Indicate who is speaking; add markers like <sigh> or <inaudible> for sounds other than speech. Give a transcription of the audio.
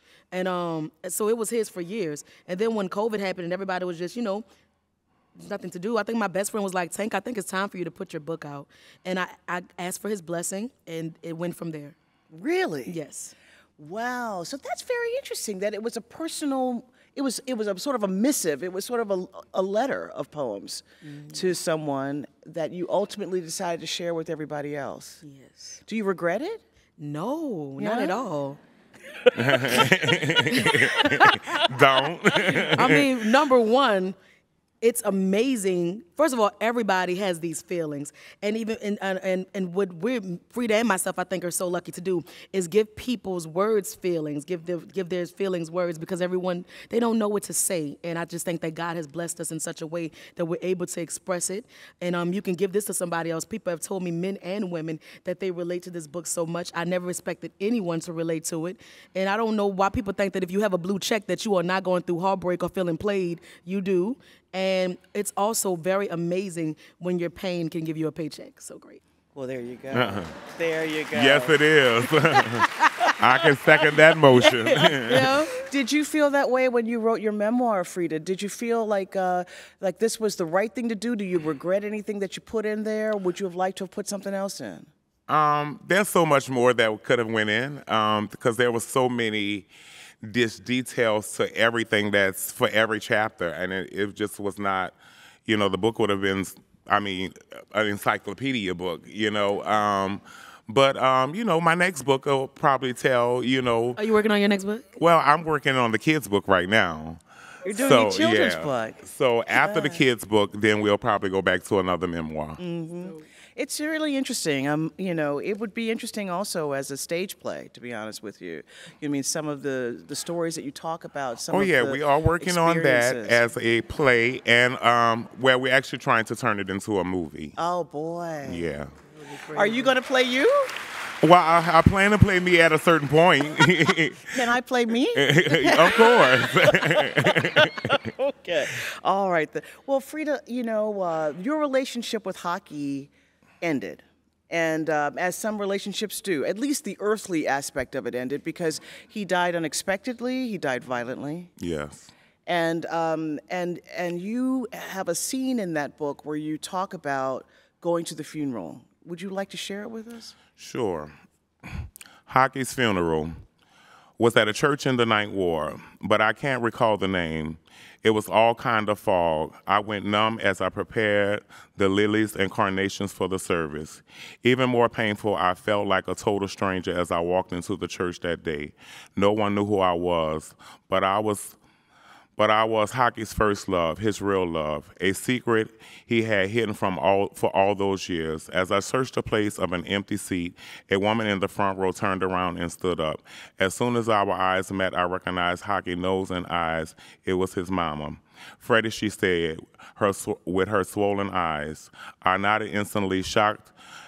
Speaker 1: And um, so it was his for years. And then when COVID happened and everybody was just, you know, nothing to do. I think my best friend was like, Tank, I think it's time for you to put your book out. And I, I asked for his blessing, and it went from there.
Speaker 2: Really?
Speaker 1: Yes.
Speaker 2: Wow. So that's very interesting. That it was a personal. It was it was a sort of a missive. It was sort of a, a letter of poems mm. to someone that you ultimately decided to share with everybody else.
Speaker 1: Yes.
Speaker 2: Do you regret it?
Speaker 1: No, not at all. <laughs> <laughs>
Speaker 3: Don't.
Speaker 1: I mean, number one, it's amazing. First of all, everybody has these feelings, and even and and and, what we're Freedia and myself, I think, are so lucky to do is give people's words feelings, give their give their feelings words, because everyone they don't know what to say, and I just think that God has blessed us in such a way that we're able to express it, and um, you can give this to somebody else. People have told me, men and women, that they relate to this book so much. I never expected anyone to relate to it, and I don't know why people think that if you have a blue check that you are not going through heartbreak or feeling played. You do. And it's also very amazing when your pain can give you a paycheck. So great.
Speaker 2: Well, there you go. There you go.
Speaker 3: yes, it is. <laughs> I can second that motion. <laughs>
Speaker 1: Yeah.
Speaker 2: Did you feel that way when you wrote your memoir, Freedia? Did you feel like uh, like this was the right thing to do? Do you regret anything that you put in there? Would you have liked to have put something else in?
Speaker 3: Um, there's so much more that could have went in um, because there was so many dis- details to everything that's for every chapter, and it, it just was not. You know, the book would have been, I mean, an encyclopedia book. You know, um, but um, you know, my next book will probably tell. You know,
Speaker 1: Are you working on your next book?
Speaker 3: well, I'm working on the kids' book right now.
Speaker 2: You're doing your children's
Speaker 3: yeah.
Speaker 2: book.
Speaker 3: So after the kids' book, then we'll probably go back to another memoir.
Speaker 2: It's really interesting. Um, you know, it would be interesting also as a stage play, to be honest with you. You mean some of the the stories that you talk about. Some
Speaker 3: Oh yeah, we are working on that as a play, and um, where we're actually trying to turn it into a movie.
Speaker 2: Oh boy.
Speaker 3: Yeah.
Speaker 2: Are you going to play you?
Speaker 3: Well, I, I plan to play me at a certain point. <laughs>
Speaker 2: Can I play me? <laughs>
Speaker 3: of course. <laughs>
Speaker 2: okay. All right. Well, Freedia, you know, uh, your relationship with hockey ended. And um, as some relationships do, at least the earthly aspect of it ended because he died unexpectedly, he died violently.
Speaker 3: yes.
Speaker 2: And, um, and, and you have a scene in that book where you talk about going to the funeral. Would you like to share it with us?
Speaker 3: Sure. Hockey's funeral was at a church in the Ninth Ward, but I can't recall the name. It was all kind of fog. I went numb as I prepared the lilies and carnations for the service. Even more painful, I felt like a total stranger as I walked into the church that day. No one knew who I was, but I was but I was hockey's first love, his real love, a secret he had hidden from all for all those years. As I searched the place of an empty seat, a woman in the front row turned around and stood up. As soon as our eyes met, I recognized hockey nose and eyes. It was his mama. Freddie, she said, her with her swollen eyes. I nodded instantly, shocked